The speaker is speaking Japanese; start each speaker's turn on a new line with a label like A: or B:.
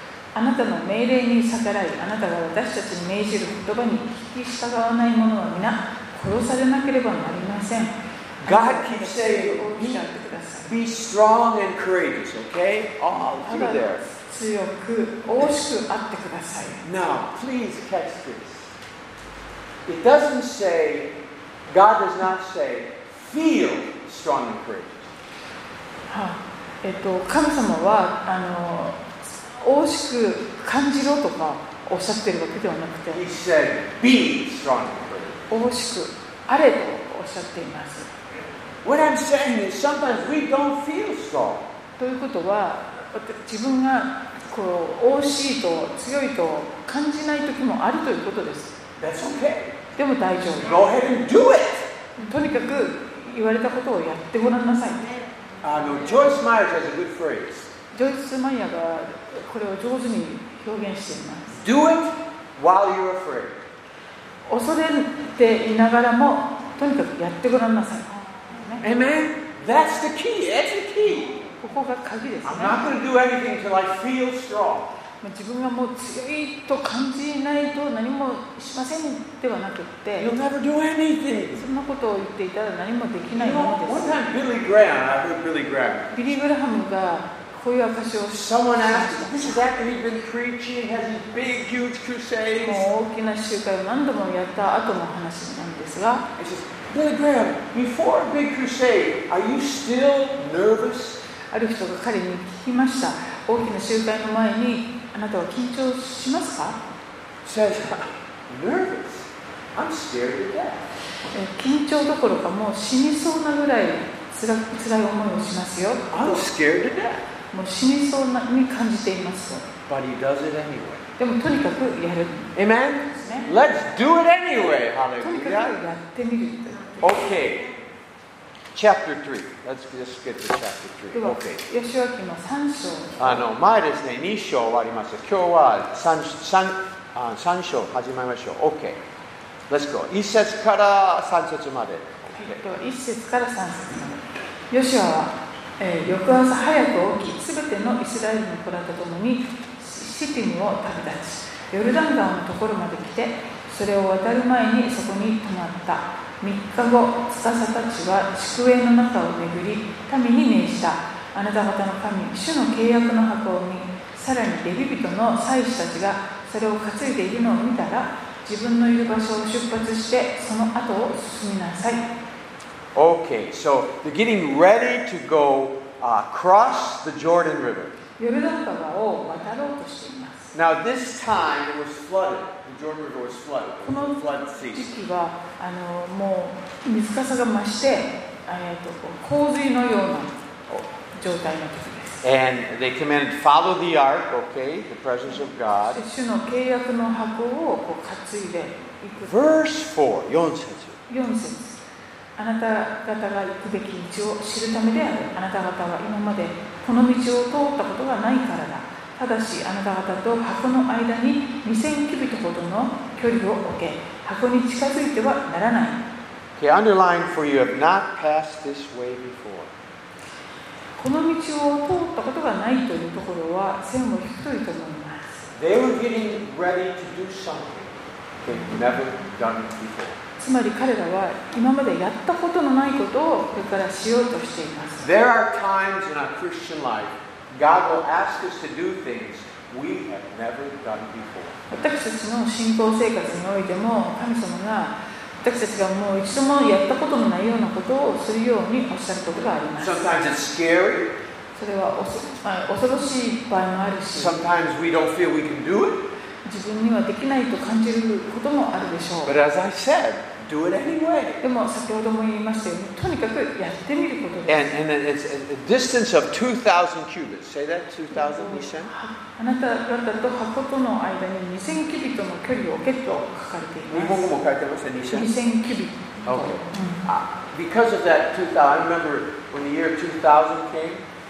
A: あなたの命令に逆らいあなたが私たちに命じる言葉に聞き従わない者は皆殺されなければなりません
B: God keeps
A: お
B: saying,
A: っしゃってください
B: be strong and courageous, okay? All
A: た
B: through
A: だ
B: there.
A: 強く大しくあってください
B: Now, please catch this. It doesn't say, God does not say, feel strong and courageous.
A: はいえっと、神様はあの大しく感じろとかおっしゃってるわけではなくて
B: He said, be strong and courageous.
A: 大しくあれとおっしゃっています
B: What I'm saying is sometimes we don't feel strong.
A: ということは自分がこう惜しいと強いと感じない時もあるということです
B: That's okay.
A: でも大丈
B: Go ahead and do it.
A: 夫とにかく言われたことをやってごらんなさい
B: I know Uh, Joyce Myers has a good phrase.
A: ジョイス・マイヤーがこれを上手に表現しています
B: Do it while you're afraid.
A: 恐れていながらもとにかくやってごらんなさい、ね
B: Amen. That's the key. That's the key.
A: ここが鍵ですね
B: I'm not going to do anything until I feel strong.
A: まあ自分がもう強いと感じないと何もしませんではなくって
B: You'll never do anything.
A: そんなことを言っていたら何もでき
B: You
A: ない
B: know,
A: ものです
B: one time Billy Graham, I heard Billy Graham.
A: ビリー・グラハムがこういう証をし
B: Someone asked, him, this is after he'd been preaching, has these big, huge crusades.
A: もう大きな集会を何度もやった後の話なんですが
B: He says, Billy Graham, before a big crusade, are you still nervous?
A: ある人が彼に聞きました大きな集会の前にあなたは緊張しますか
B: Says, nervous? I'm scared to death.
A: え緊張どころかもう死にそうなぐらいつら辛い思いをしますよ
B: I'm scared to death.
A: もう死にそうなに感じていますと
B: But he does it anyway.
A: でもとにかくやるん
B: Amen?
A: ですね
B: Let's do it anyway.
A: とにか
B: Hallelujah.
A: くやってみるという
B: Okay. Chapter 3. Let's just get to chapter 3.
A: では
B: Okay.
A: 吉脇の3章
B: あの前ですね、2章終わりました。今日は 3, 3, あ3章始めましょう。OK。Let's go。1節から3節まで。
A: えっと1節から3節までヨシュアは、えー翌朝早く起きすべてのイスラエルの子らと共にシシシティムを旅立ちヨルダン川のところまで来てそれを渡る前にそこに泊まった3日後司たちは宿営の中を巡り民に命じたあなた方の神主の契約の箱を見さらにレビ人の祭司たちがそれを担いでいるのを見たら自分のいる場所を出発してその後を進みなさい
B: Okay, so they're getting ready to go uh, cross the Jordan River.
A: ヨルダン川を渡ろうとしています
B: Now, this time it was flooded. The Jordan River was flooded. It was a flood
A: 時
B: season.
A: 期はあのもう水かさが増して、えー、とこう洪水のような状態の時です
B: And they commanded, follow the ark, okay, the presence of God.
A: 主の契約の箱をこう担いでいく
B: Verse 4, 4節
A: 4節あなた方が行くべき道を知るためであるあなた方は今までこの道を通ったことがないからだただしあなた方と箱の間に2000キビトほどの距離を置け箱に近づいてはならない
B: Okay, underline for you have not passed this way before.
A: この道を通ったことがないというところは線を引くといいと思います
B: They were getting ready to do something they've never done before.
A: つまり彼らは今までやったことのないことをこれからしようとしています
B: There are times in our Christian life God will ask us to do things we have never done before.
A: 私たちの信仰生活においても神様が私たちがもう一度もやったことのないようなことをするようにおっしゃることがあります
B: Sometimes it's scary.
A: それはおそあ恐ろしい場合もあるし
B: Sometimes we don't feel we can do it.
A: 自分にはできないと感じることもあるでしょ
B: But as I said, do it anyway.
A: うでも先ほども言いましたようにとにかくやってみることです
B: And, and it's a distance of 2,000 cubits. Say that, 2,000 percent.
A: あなた方と箱との間に2000キビットの距離を置けと書かれています2000キビット、
B: Okay. Uh,
A: うん
B: Because of that 2,000, I remember when the year 2000 came,